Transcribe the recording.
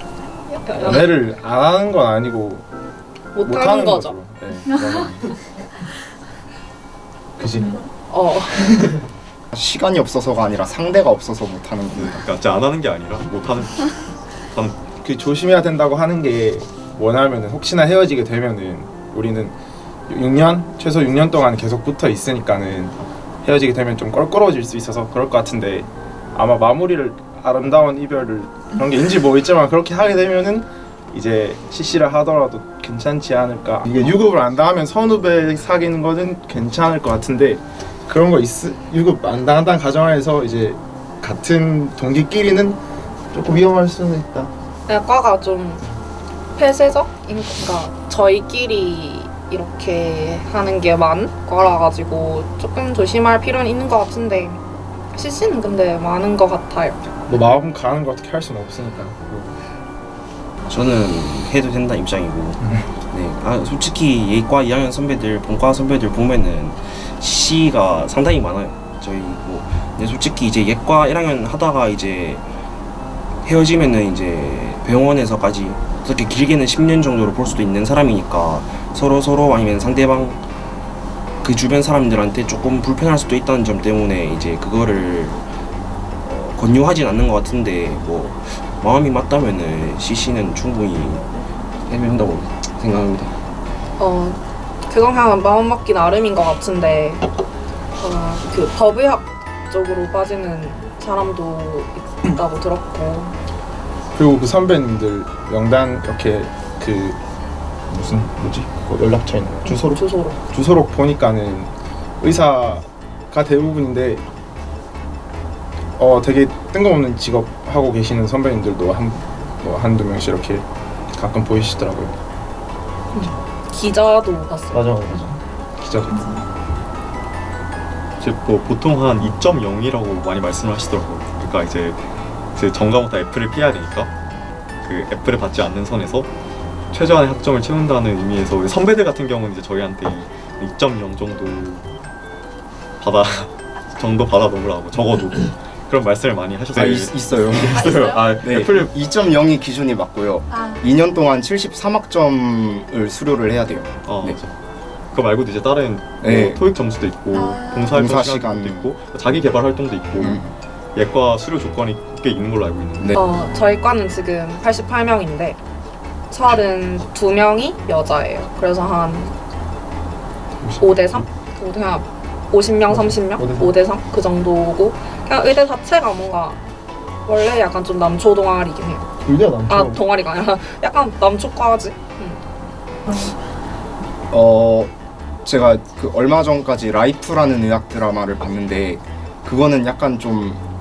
연애를 안 하는 건 아니고 못하는 거죠. 네. 그지? 어. 시간이 없어서가 아니라 상대가 없어서 못하는 겁니다. 그러니까 진짜 안 하는 게 아니라 못 하는 하는 그 조심해야 된다고 하는 게 뭐냐면은 혹시나 헤어지게 되면은 우리는 6년 최소 6년 동안 계속 붙어 있으니까는 헤어지게 되면 좀 껄끄러워질 수 있어서 그럴 것 같은데 아마 마무리를 아름다운 이별을 그런 게 인지 모르겠지만 그렇게 하게 되면은 이제 CC를 하더라도 괜찮지 않을까 이게 유급을 안 당하면 선후배 사귀는 거는 괜찮을 것 같은데 그런 거 있, 유급 안 당한다는 가정하에서 이제 같은 동기끼리는 조금 위험할 수는 있다 그냥 과가 좀 폐쇄적? 그러니까 저희끼리 이렇게 하는 게 많은 과라 가지고 조금 조심할 필요는 있는 것 같은데 CC는 근데 많은 것 같아요. 뭐 마음 가는 거 어떻게 할 수는 없으니까 저는 해도 된다 입장이고. 네, 아, 솔직히 예과 2학년 선배들 본과 선배들 보면은 C가 상당히 많아요. 저희 뭐 근데 솔직히 이제 예과 1학년 하다가 이제 헤어지면은 이제 병원에서까지 어떻게 길게는 10년 정도로 볼 수도 있는 사람이니까 서로 서로 아니면 상대방 그 주변 사람들한테 조금 불편할 수도 있다는 점 때문에 이제 그거를 어, 권유하진 않는 것 같은데 뭐 마음이 맞다면은 CC는 충분히 해도 된다고 생각합니다. 어 그건 그냥 마음 먹기 나름인 것 같은데 어, 그 법의학 쪽으로 빠지는 사람도 있다고 들었고. 그리고 그 선배님들 명단 이렇게 그 무슨 뭐지? 그거 연락처 있는 거 주소로 주소로 주소로 보니까는 의사가 대부분인데 어 되게 뜬금없는 직업 하고 계시는 선배님들도 한 뭐 한두 명씩 이렇게 가끔 보이시더라고요 기자도 봤어요. 맞아 맞아 기자도. 이제 뭐 보통 한 2.0이라고 많이 말씀을 하시더라고요. 그러니까 이제 그 전과부터 F를 피해야 되니까 그 F를 받지 않는 선에서 최저한의 학점을 채운다는 의미에서 우리 선배들 같은 경우는 이제 저희한테 2.0 정도 받아 정도 받아 놓으라고 적어도 그런 말씀을 많이 아, 하셨어요. 있, 있어요. 있어요. 아, 네, F를 2.0이 기준이 맞고요. 아, 2년 동안 73학점을 수료를 해야 돼요. 어, 네. 맞아. 그거 말고도 이제 다른 네. 뭐 토익 점수도 있고 아. 봉사활동 봉사 시간도 시간. 있고 자기 개발 활동도 있고 음. 예과 수료 조건이 꽤 있는 걸로 알고 있는데 네. 어 저희 과는 지금 88명인데 살은 두 명이 여자예요. 그래서 한 5대 3? 그냥 50명, 30명? 5대 3? 그 정도고 그냥 의대 자체가 뭔가 원래 약간 좀 남초 동아리긴 해요. 의대가 남죠. 아 동아리가 아니라 약간 남초과지. 응. 어 제가 그 얼마 전까지 라이프라는 의학 드라마를 봤는데 그거는 약간 좀